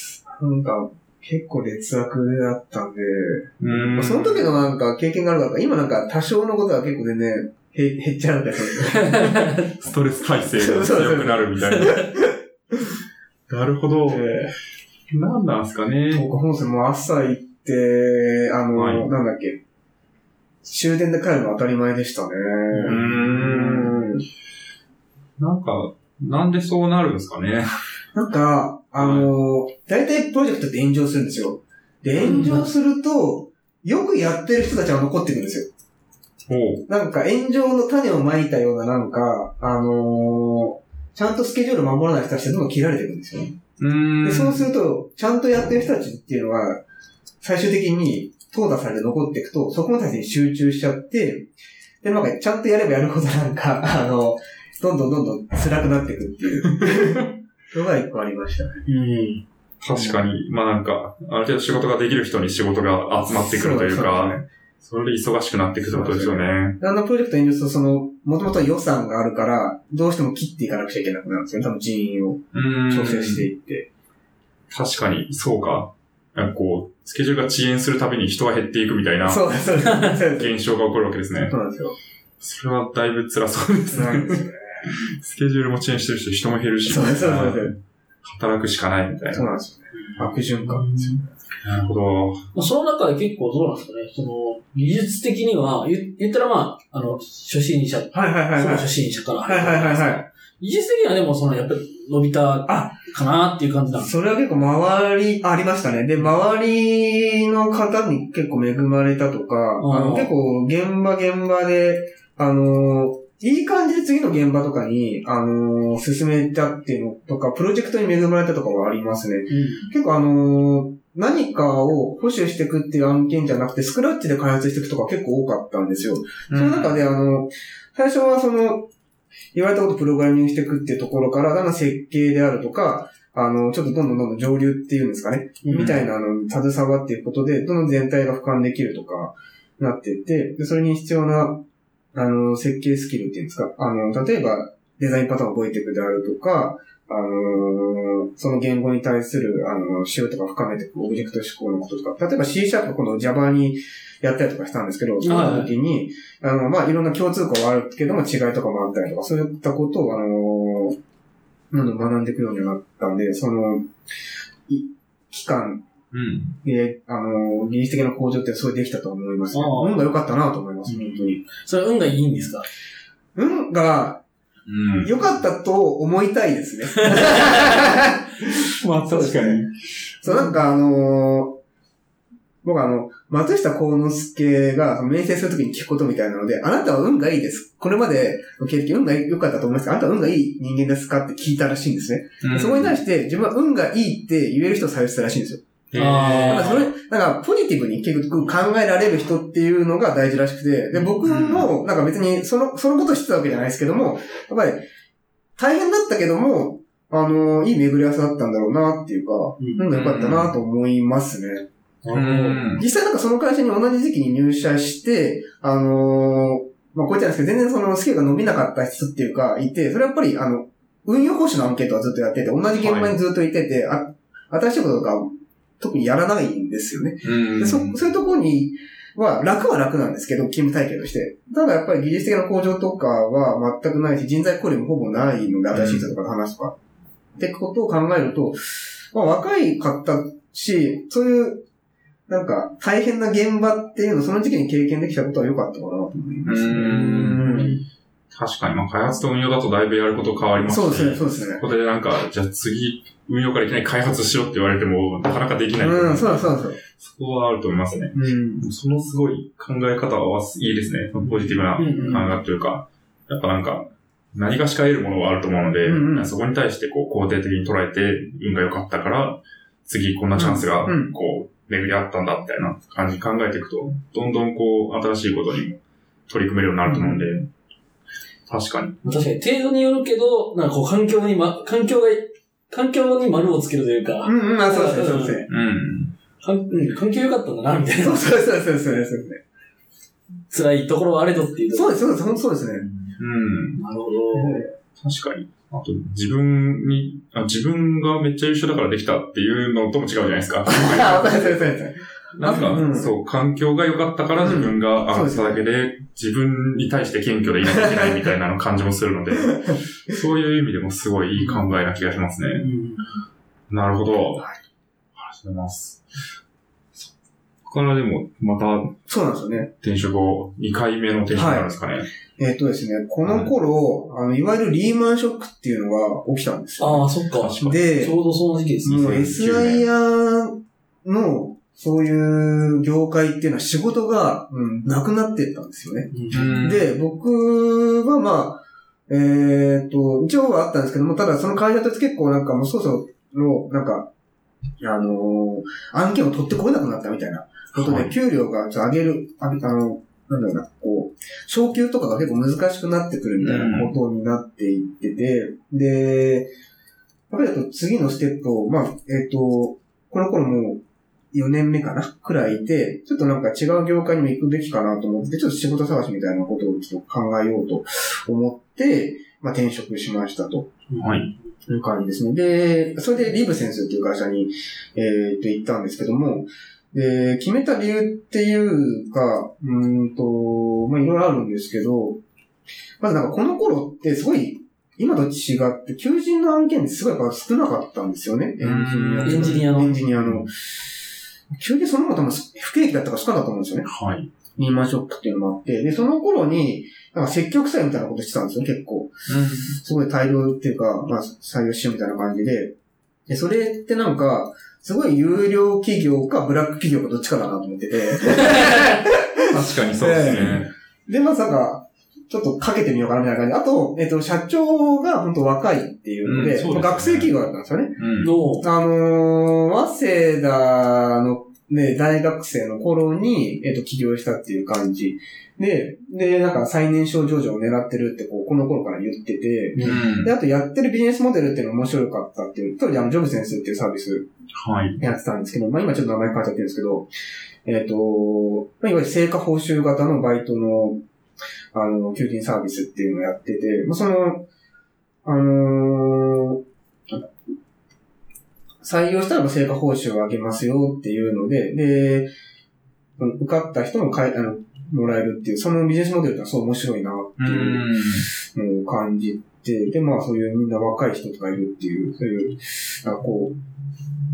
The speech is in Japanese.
なんか、結構劣悪だったんで、うん。その時のなんか経験があるから、今なんか多少のことは結構全然、へ、減っちゃうんだよ。ストレス耐性が強くなるみたいな。なるほど。 えなんなんですかーね。僕本線も朝行って、あの、はいなんだっけ、終電で帰るの当たり前でしたね。う。うんんなんか、なんでそうなるんですかね。なんか、あの大体プロジェクトって炎上するんですよ。で、炎上すると、よくやってる人たちは残ってくるんですよ。おう。なんか炎上の種をまいたようななんか、あのーちゃんとスケジュール守らない人たちってどんどん切られていくんですよね。うでん。そうすると、ちゃんとやってる人たちっていうのは、最終的に淘汰されて残っていくと、そこの人たちに集中しちゃって、で、なんかちゃんとやればやるほどなんか、 あの、どんどんどんどん辛くなっていくって いう。のが一個ありましたね。うん。確かに、まあなんか、ある程度仕事ができる人に仕事が集まってくるというそうですか、それで忙しくなっていくってことですよね。あのプロジェクトにいると、その、もともと予算があるから、どうしても切っていかなくちゃいけなくなるんですよね。多分人員をうん。調整していって。確かに、そうか。なんかこう、スケジュールが遅延するたびに人が減っていくみたいなそうです、そうです。そうです現象が起こるわけですねそ。うなんですよ。それはだいぶ辛そう ですなんでね。すよね。スケジュールも遅延してるし、人も減るし、そうそうそうそう。働くしかないみたいそうな。なんですよね。悪循環ですよね。なるほど。まあ、その中で結構どうなんですかね、その、技術的には、言言ったらまあ、あの、初心者、はいはいはいほぼはい。初心者から。はいはいはいはい。技術的にはでも、その、やっぱり伸びたあかなっていう感じなんですそれは結構周り、あありましたね。で、周りの方に結構恵まれたとか、んあの結構現場現場で、あの、いい感じで次の現場とかに、あの、進めたっていうのとか、プロジェクトに恵まれたとかはありますね。結構あの、何かを保守していくっていう案件じゃなくて、スクラッチで開発していくとか結構多かったんですよ。その中で、あの、最初はその、言われたことプログラミングしていくっていうところから、だんだん設計であるとか、あの、ちょっとどんどんどんどん上流っていうんですかね、うんみたいな、あの、携わっていくことで、どんどん全体が俯瞰できるとか、なってって、でそれに必要な、あの、設計スキルっていうんですか、あの、例えば、デザインパターンを覚えていくであるとか、あのその言語に対する、あの、仕様とか深めていくオブジェクト思考のこととか、例えば C シャープこの Java にやったりとかしたんですけど、その時に、あの、まあ、いろんな共通項はあるけども、違いとかもあったりとか、そういったことを、あのなんだろう学んでいくようになったんで、その、い期間うん。で、あの技術的な向上ってすごいできたと思いますね。ああ運が良かったなと思います、本当に。それは運がいいんですか運がうん。良かったと思いた いですね。まあ確かに。そう、なんかあの僕あの、松下幸之助がその面接するときに聞くことみたいなので、あなたは運がいいです。これまでの経歴運が良かったと思いますけどあなたは運がいい人間ですかって聞いたらしいんですね。そこに対して自分は運がいいって言える人を探してたらしいんですよ。てあーだからそれ、なんかポジティブに結局考えられる人っていうのが大事らしくて、で、僕もなんか別にその、そのことを知ってたわけじゃないですけども、やっぱり大変だったけども、あのいい巡り合わせだったんだろうなっていうか、うん運が良かったなと思いますね。うん。実際なんかその会社に同じ時期に入社して、あのーまあこう言っちゃなんですけど、全然そのスキルが伸びなかった人っていうか、いて、それはやっぱり、あの、運用講師のアンケートはずっとやってて、同じ現場にずっといてて、あ新しいこととか、特にやらないんですよね。うんでそ、そういうところには、楽は楽なんですけど、勤務体系として。ただやっぱり技術的な向上とかは全くないし、人材交流もほぼないので、新しい人とかの話とか。ってことを考えると、まあ、若いかったし、そういう、なんか、大変な現場っていうのをその時期に経験できたことは良かったかなと思いますうね。ん。確かに、まあ、開発と運用だとだいぶやること変わりますね。そうですね、そうですね。ここでなんか、じゃあ次、運用からいきなり開発しろって言われても、なかなかできない。うん、そうそうそう。そこはあると思いますね。うん。そのすごい考え方はいいですね。ポジティブなうんうん考えというか、やっぱなんか、何がしか得るものはあると思うので、うんうんそこに対してこう肯定的に捉えて、運が良かったから、次こんなチャンスがうんうんこう、巡り合ったんだみたいな感じに考えていくと、どんどんこう、新しいことにも取り組めるようになると思うんで、確かに。確かに、程度によるけど、なんかこう、環境にま、環境が、環境に丸をつけるというか、うん、うん、あ、そうですね、そうです ね。うん。環うん、環境良かったんだな、みたいそなう。そうそうそうそうですね。 辛いところはあれどっていうとこそうです、そうです、本当そうですね。 うん。なるほ確かに。あと、自分にあ、自分がめっちゃ優秀だからできたっていうのとも違うじゃないですか。あ、わかりましたわかりましなんか、うんそう、環境が良かったから自分が上がっただけで、自分に対して謙虚でいなきゃいけないみたいなの感じもする ので、そういう意味でもすごいいい考えな気がしますど。うね。んなるほど。ありがとうございます。そこからでも、またた。そうなんですよね。転職を、2回目の転職になるんですかね。えっ、とですね、この頃、あの、いわゆるリーマンショックっていうのが起きたんですよ。ああ、そっか。ちょで、うどその時期ですね。もう2009 SIR の、そういう業界っていうのは仕事が、うん、なくなってったんですよね。うんで、僕はまあ、えっ、と、一応はあったんですけども、ただその会社と結構なんかもうそろそろ、なんか、あのー案件を取ってこれなくなったみたいなことはで、い給料がちょっと上げる、ああの、なんだろうな、こう、昇給とかが結構難しくなってくるみたいなことになっていってて、で、やっぱりあと次のステップを、まあ、えっ、と、この頃もう4年目かなくらいで、ちょっとなんか違う業界にも行くべきかなと思って、ちょっと仕事探しみたいなことをちょっと考えようと思って、まあ転職しましたとはい。いう感じですね。で、それでリーブ先生という会社に、えーっと行ったんですけども、で、決めた理由っていうか、うーんと、まあいろいろあるんですけど、まずなんかこの頃ってすごい、今と違って、求人の案件ってすごいやっぱ少なかったんですよね。うんエンジニアのエンジニアの。求人そのも多分不景気だったから少なかったと思うんですよね。はい。リーマンショックっていうのもあって。で、その頃に、なんか積極祭みたいなことしてたんですよ、結構。すごい大量っていうか、まあ、採用しようみたいな感じで。で、それってなんか、すごい有料企業かブラック企業かどっちかだなと思ってて。 確かにそうですね。で、まさか、ちょっとかけてみようかなみたいな感じ。あと、えっ、と、社長が本当若いっていうので、うんそうですね学生企業だったんですよね。うん。の、あのー、早稲田のね、大学生の頃に、えっ、と、起業したっていう感じ。で、で、なんか最年少上場を狙ってるって、こう、この頃から言ってて、うんで、あとやってるビジネスモデルっていうのも面白かったっていう、当時あの、ジョブ先生っていうサービスはい。やってたんですけど、まあ今ちょっと名前変えちゃってるんですけど、えっ、と、まあいわゆる成果報酬型のバイトの、あの、求人サービスっていうのをやってて、まあその、あのー採用したらまあ成果報酬を上げますよっていうので、で、うん受かった人もかいあのもらえるっていう、そのビジネスモデルってのはそう面白いなってう。いうんもう感じて、で、まあそういうみんな若い人とかいるっていう、そういう、なんかこう、